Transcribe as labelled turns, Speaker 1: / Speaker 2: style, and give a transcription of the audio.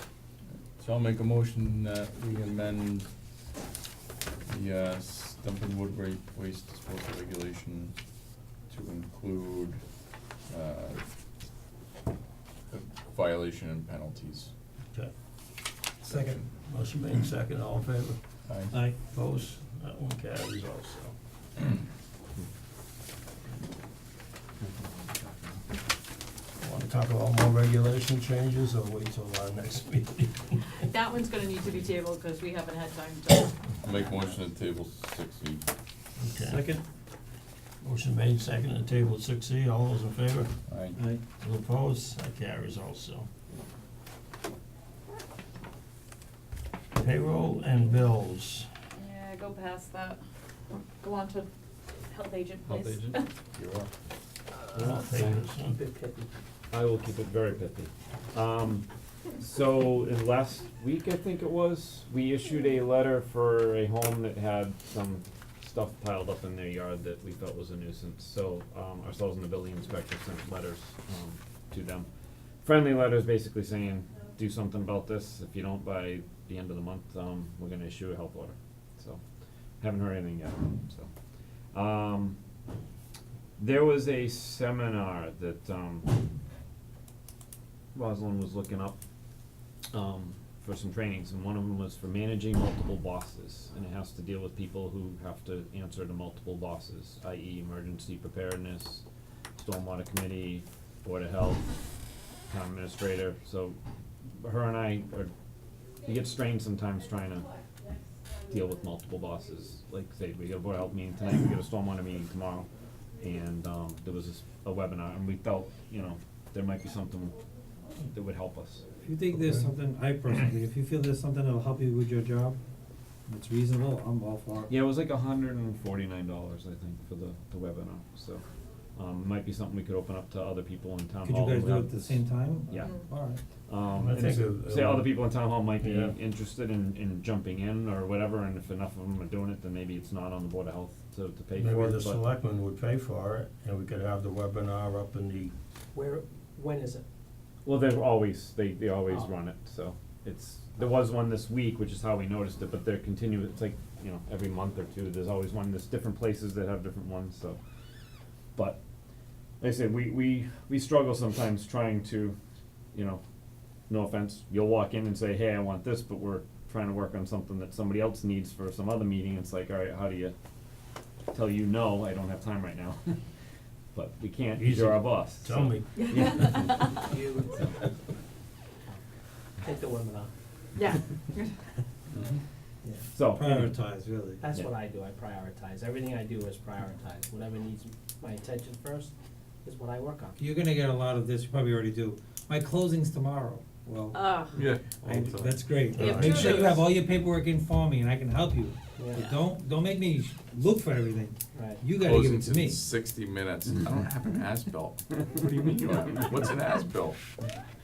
Speaker 1: So I'll make a motion that we amend the, uh, dumping wood wa- waste disposal regulation to include, uh, a violation and penalties.
Speaker 2: Okay. Second. Motion made second, all in favor?
Speaker 1: Aye.
Speaker 2: Opposed? That one carries also. Want to talk about more regulation changes or wait till our next meeting?
Speaker 3: That one's gonna need to be tabled, cause we haven't had time to,
Speaker 1: I'll make a motion to table six E.
Speaker 2: Second. Motion made second and table six E, all those in favor?
Speaker 1: Aye.
Speaker 2: All opposed? That carries also. Payroll and bills.
Speaker 3: yeah, go past that, go on to health agent, please.
Speaker 4: Health agent?
Speaker 1: You're up.
Speaker 2: We're not taking this one.
Speaker 4: I will keep it very pithy. Um, so in last week, I think it was, we issued a letter for a home that had some stuff piled up in their yard that we felt was a nuisance. So, um, ourselves and the building inspector sent letters, um, to them. Friendly letters basically saying, do something about this. If you don't by the end of the month, um, we're gonna issue a help order. So, haven't heard anything yet, so. Um, there was a seminar that, um, Rosalind was looking up um, for some trainings, and one of them was for managing multiple bosses, and it has to deal with people who have to answer to multiple bosses, i.e., emergency preparedness, stormwater committee, board of health, town administrator. So, her and I are we get strained sometimes trying to deal with multiple bosses. Like say we get a board of health meeting tonight, we get a stormwater meeting tomorrow, and um, there was this, a webinar, and we felt you know there might be something that would help us.
Speaker 5: If you think there's something, I personally, if you feel there's something that'll help you with your job, and it's reasonable, I'm all for it.
Speaker 4: Yeah, it was like hundred and forty-nine dollars, I think, for the, the webinar, so, um, it might be something we could open up to other people in town
Speaker 5: Could
Speaker 4: hall.
Speaker 5: you guys
Speaker 4: who
Speaker 5: do it
Speaker 4: have-
Speaker 5: at the same time?
Speaker 4: Yeah.
Speaker 5: Alright.
Speaker 4: Um,
Speaker 2: I
Speaker 4: and
Speaker 2: think
Speaker 4: so-
Speaker 2: it-
Speaker 4: say other people in town hall might be
Speaker 2: Yeah.
Speaker 4: interested in, in jumping in or whatever, and if enough of them are doing it, then maybe it's not on the Board of Health to, to pay for
Speaker 2: Maybe the
Speaker 4: it, but,
Speaker 2: selectmen would pay for it, and we could have the webinar up in the
Speaker 6: Where, when is it?
Speaker 4: well, they're always, they, they always
Speaker 6: Oh.
Speaker 4: run it, so. It's, there was one this week, which is how we noticed it, but they're continuing, it's like, you know, every month or two, there's always one, there's different places that have different ones, so. But, like I said, we, we, we struggle sometimes trying to, you know, no offense, you'll walk in and say, hey, I want this, but we're trying to work on something that somebody else needs for some other meeting, it's like, alright, how do you tell you, no, I don't have time right now? But we can't, 'cause you're our boss. so-
Speaker 2: Tell me.
Speaker 3: Mm-hmm.
Speaker 4: Yeah.
Speaker 6: You, take the webinar.
Speaker 3: Yeah,
Speaker 5: Yeah.
Speaker 4: So, anyway.
Speaker 5: Prioritize, really.
Speaker 3: Uh.
Speaker 6: That's
Speaker 4: Yeah.
Speaker 6: what I do, I prioritize. Everything I do is prioritize. Whatever needs my attention first is what I work on.
Speaker 5: You're gonna get a lot of this, you probably already do. My closing's tomorrow, well,
Speaker 3: uh,
Speaker 1: Yeah.
Speaker 5: I, that's great.
Speaker 3: We have
Speaker 5: Make sure you
Speaker 3: two.
Speaker 5: have all your paperwork in for me and I can help you. But
Speaker 6: Yeah,
Speaker 5: don't, don't make me look for everything.
Speaker 6: right.
Speaker 5: You gotta give it to me.
Speaker 1: sixty minutes. I don't have an as-built. What do you mean you don't? What's an as-built?